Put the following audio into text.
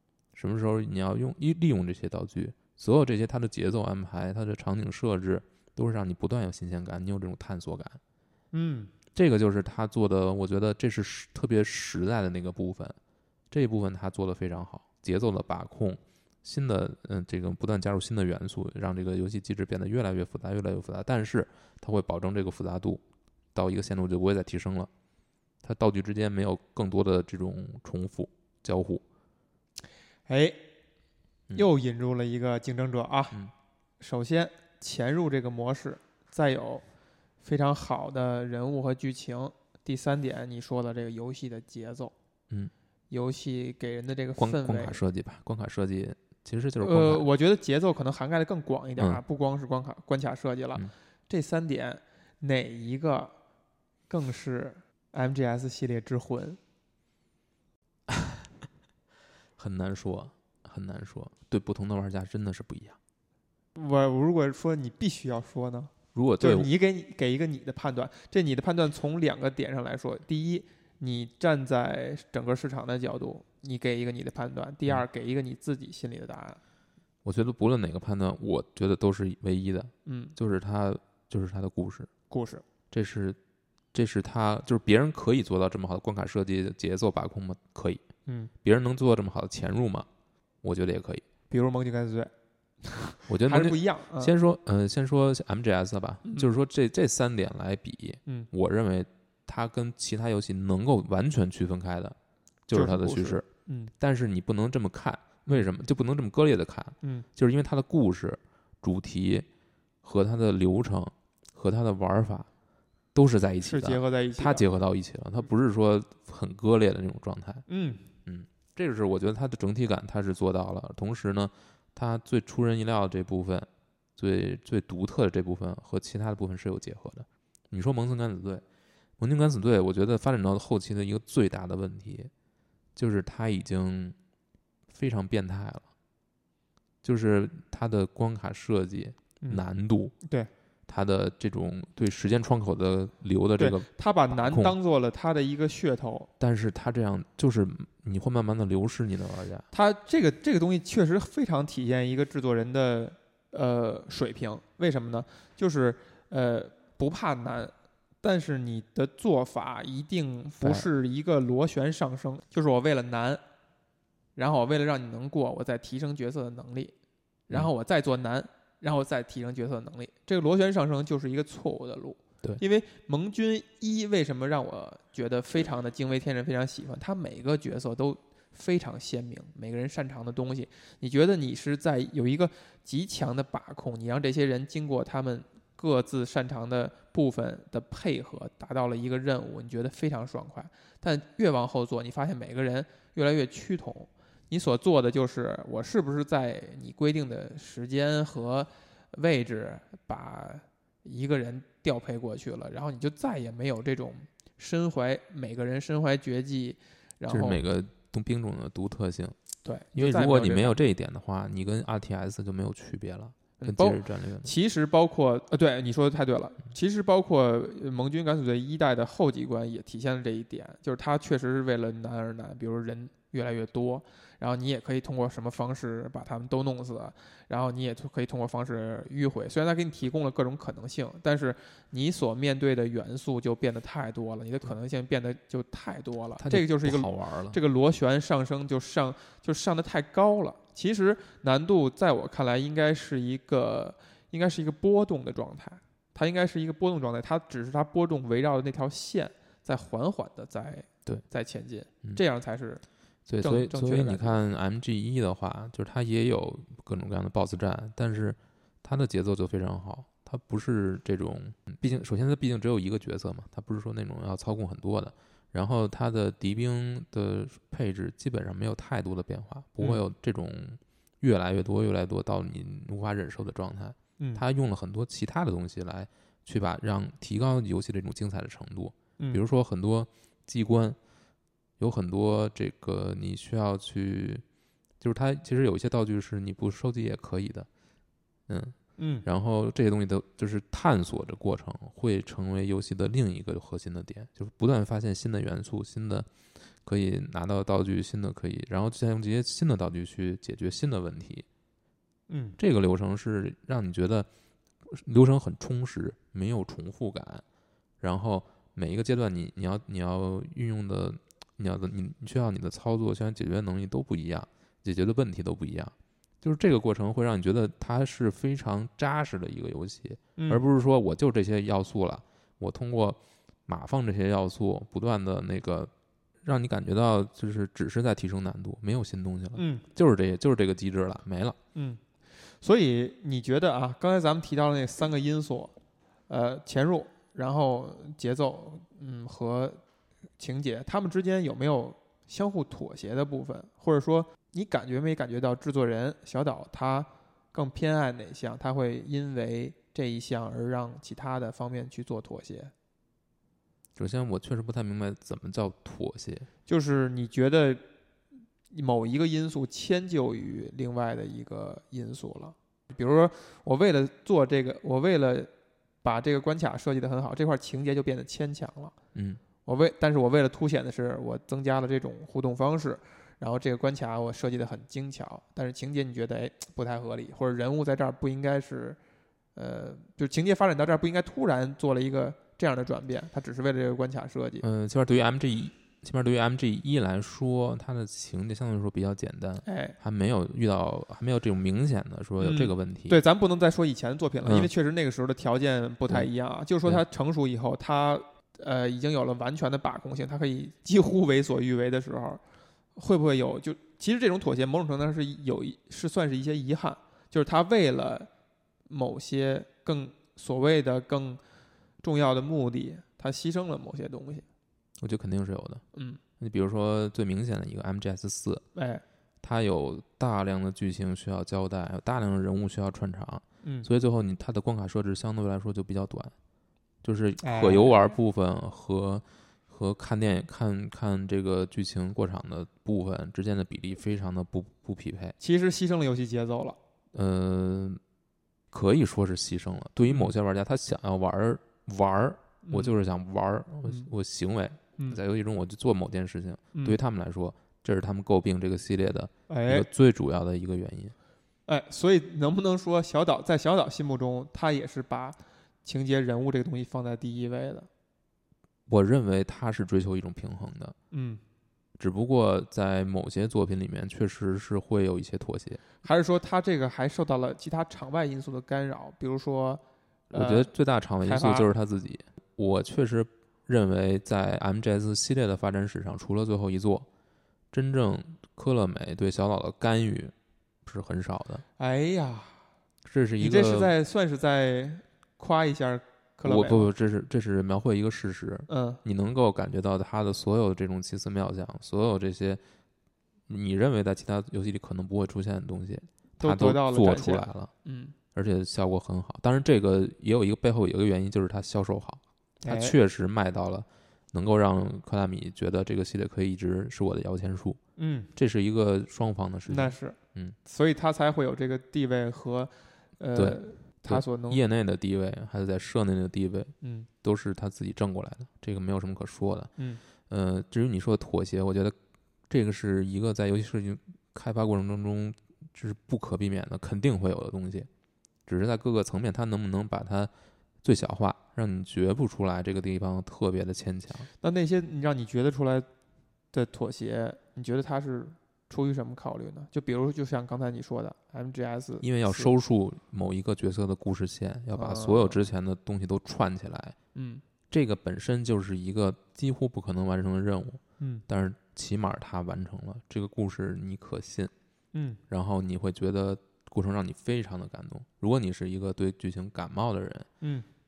什么时候你要用利利用这些道具，所有这些它的节奏安排、它的场景设置，都是让你不断有新鲜感，你有这种探索感。嗯这个就是他做的，我觉得这是实特别实在的那个部分，这一部分他做的非常好，节奏的把控，新的嗯、这个不断加入新的元素，让这个游戏机制变得越来越复杂，越来越复杂，但是它会保证这个复杂度到一个限度就不会再提升了，它道具之间没有更多的这种重复交互，哎，嗯又引入了一个竞争者啊。嗯首先潜入这个模式，再有非常好的人物和剧情。第三点，你说的这个游戏的节奏，嗯，游戏给人的这个关氛关围卡，设计吧，关卡设计其实就是关呃，卡，我觉得节奏可能涵盖的更广一点啊，不光是关卡关卡设计了。嗯这三点哪一个更是 MGS 系列之魂？很难说，很难说，对不同的玩家真的是不一样。我如果说你必须要说呢，如果就是对你给你给一个你的判断，这你的判断从两个点上来说，第一，你站在整个市场的角度，你给一个你的判断；第嗯二，给一个你自己心里的答案。我觉得不论哪个判断，我觉得都是唯一的，嗯，就是它就是它的故事，故事，这是这是它就是别人可以做到这么好的关卡设计、节奏把控吗？可以，嗯，别人能做到这么好的潜入吗？我觉得也可以。比如《梦境敢死队我觉》得还是能不一样。嗯先说，嗯、先说 MGS 吧，嗯就是说这这三点来比，嗯，我认为它跟其他游戏能够完全区分开的，就就是它的故叙事事，嗯但是你不能这么看，为什么就不能这么割裂的看？嗯，就是因为它的故事、主题和它的流程和它的玩法都是在一起是结的，合在一起的。它结合到一起了，它不是说很割裂的那种状态。嗯这个是我觉得它的整体感它是做到了，同时呢，它最出人意料的这部分、最最独特的这部分和其他的部分是有结合的。你说《萌生敢死队》，《萌生敢死队》，我觉得发展到后期的一个最大的问题，就是它已经非常变态了，就是它的关卡设计、嗯，难度，对它的这种对时间窗口的留的这对个，他把把难控当做了他的一个噱头。但是它这样就是你会慢慢的流失你的玩家，他这个这个东西确实非常体现一个制作人的呃水平。为什么呢？就是呃不怕难，但是你的做法一定不对是一个螺旋上升，就是我为了难，然后我为了让你能过，我再提升角色的能力，然后我再做难。然后再提升角色的能力，这个螺旋上升就是一个错误的路。对因为盟军一为什么让我觉得非常的惊为天人，非常喜欢？他每个角色都非常鲜明，每个人擅长的东西，你觉得你是在有一个极强的把控，你让这些人经过他们各自擅长的部分的配合，达到了一个任务，你觉得非常爽快。但越往后做，你发现每个人越来越趋同，你所做的就是我是不是在你规定的时间和位置把一个人调配过去了，然后你就再也没有这种身怀每个人身怀绝技，然就是后每个东兵种的独特性。对，因为就再也如果这你种没有这一点的话，你跟 RTS 就没有区别了，嗯跟即包时战略的。其实包括呃，对你说的太对了，其实包括呃盟军敢死队一代的后几关也体现了这一点，就是它确实是为了难而难，比如人越来越多，然后你也可以通过什么方式把他们都弄死，然后你也可以通过方式迂回。虽然它给你提供了各种可能性，但是你所面对的元素就变得太多了，你的可能性变得就太多了它。这个就是一个不好玩了，这个螺旋上升就上就上的太高了。其实难度在我看来应该是一个应该是一个波动的状态，它应该是一个波动状态，它只是它波动围绕着那条线在缓缓的在对在前进嗯，这样才是对，正所以正所确以的来你说看 MG 一的话，就是它也有各种各样的 BOSS 战，但是它的节奏就非常好，它它不是这种，嗯毕竟首先它毕竟只有一个角色嘛，它不是说那种要操控很多的。然后它的敌兵的配置基本上没有太多的变化，不会嗯有这种越来越多、越来越多到你无法忍受的状态。嗯，它用了很多其他的东西来去把让提高游戏这种精彩的程度。比比如说很多机关，有很多这个你需要去，就是它其实有一些道具是你不收集也可以的，嗯，嗯然后这些东西的就是探索的过程会成为游戏的另一个核心的点，就是不断发现新的元素、新的可以拿到的道具、新的可以，然后再用这些新的道具去解决新的问题。嗯这个流程是让你觉得流程很充实，没有重复感，然后每一个阶段你你要你要运用的你要的你你需要你的操作、需要解决的能力都不一样，解决的问题都不一样。就是这个过程会让你觉得它是非常扎实的一个游戏，嗯，而不是说我就这些要素了，我通过码放这些要素不断的那个，让你感觉到就是只是在提升难度，没有新东西了，嗯就是这些就是这个机制了，没了。嗯，所以你觉得啊，刚才咱们提到的那三个因素，呃，潜入，然后节奏，嗯，和情节，他们之间有没有相互妥协的部分？或者说，你感觉没感觉到制作人小岛他更偏爱哪项？他会因为这一项而让其他的方面去做妥协？首先，我确实不太明白怎么叫妥协。就是你觉得某一个因素迁就于另外的一个因素了。比如说，我为了做这个，我为了把这个关卡设计得很好，这块情节就变得牵强了。嗯我为，但是我为了凸显的是，我增加了这种互动方式，然后这个关卡我设计得很精巧，但是情节你觉得哎不太合理，或者人物在这儿不应该是，呃，就情节发展到这儿不应该突然做了一个这样的转变，它只是为了这个关卡设计。嗯，起码对于 MG 一，起码对于 MG 一来说，它的情节相对来说比较简单，哎，还没有遇到还没有这种明显的说有这嗯个问题。对，咱不能再说以前的作品了，因为嗯确实那个时候的条件不太一样啊。就是说，对它成熟以后，它呃已经有了完全的把控性，它可以几乎为所欲为的时候，会不会有？就其实这种妥协，某种程度上是有一是算是一些遗憾，就是他为了某些更所谓的更重要的目的，他牺牲了某些东西。我觉得肯定是有的。嗯，你比如说最明显的一个 MGS 四，哎，它有大量的剧情需要交代，有大量的人物需要串场，嗯，所以最后你它的关卡设置相对来说就比较短，就是哎可游玩部分和、和看电影看看这个剧情过场的部分之间的比例非常的不不匹配。其实牺牲了游戏节奏了。嗯，可以说是牺牲了。对于某些玩家，他想要玩儿玩儿，我就是想玩儿，我嗯我行为嗯在游戏中我就做某件事情。嗯对于他们来说，这是他们诟病这个系列的一哎个最主要的一个原因。哎，所以能不能说小岛在小岛心目中，他也是把情节、人物这个东西放在第一位的？我认为他是追求一种平衡的，嗯，只不过在某些作品里面，确实是会有一些妥协。还是说他这个还受到了其他场外因素的干扰，比如说，我呃、觉得最大场的因开素发就是他自己。我确实认为，在 MGS 系列的发展史上，除了最后一座，真正科乐美对小岛的干预是很少的。哎呀，这是一你这个是在算是在夸一下克劳我美不吗不，这是这是描绘一个事实。嗯你能够感觉到他的所有这种奇思妙想，所有这些你认为在其他游戏里可能不会出现的东西，都他得到了做展出现来了。嗯，而且效果很好。当然，这个也有一个背后有一个原因，就是它销售好，它哎确实卖到了能够让克拉米觉得这个系列可以一直是我的摇钱树，嗯，这是一个双方的事那情。是嗯，所以他才会有这个地位和呃对他所能业内的地位还是在社内的地位，嗯都是他自己挣过来的，这个没有什么可说的。嗯呃，至于你说的妥协，我觉得这个是一个在游戏设计开发过程当中就是不可避免的，肯定会有的东西，只是在各个层面，它能不能把它最小化，让你觉不出来这个地方特别的牵强。那那些你让你觉得出来的妥协，你觉得他是出于什么考虑呢？就比如，就像刚才你说的 MGS，因为要是，收束某一个角色的故事线，要把所哦有之前的东西都串起来，嗯这个本身就是一个几乎不可能完成的任务，嗯但是起码它完成了，这个故事你可信，嗯然后你会觉得过程让你非常的感动。如果你是一个对剧情感冒的人，嗯，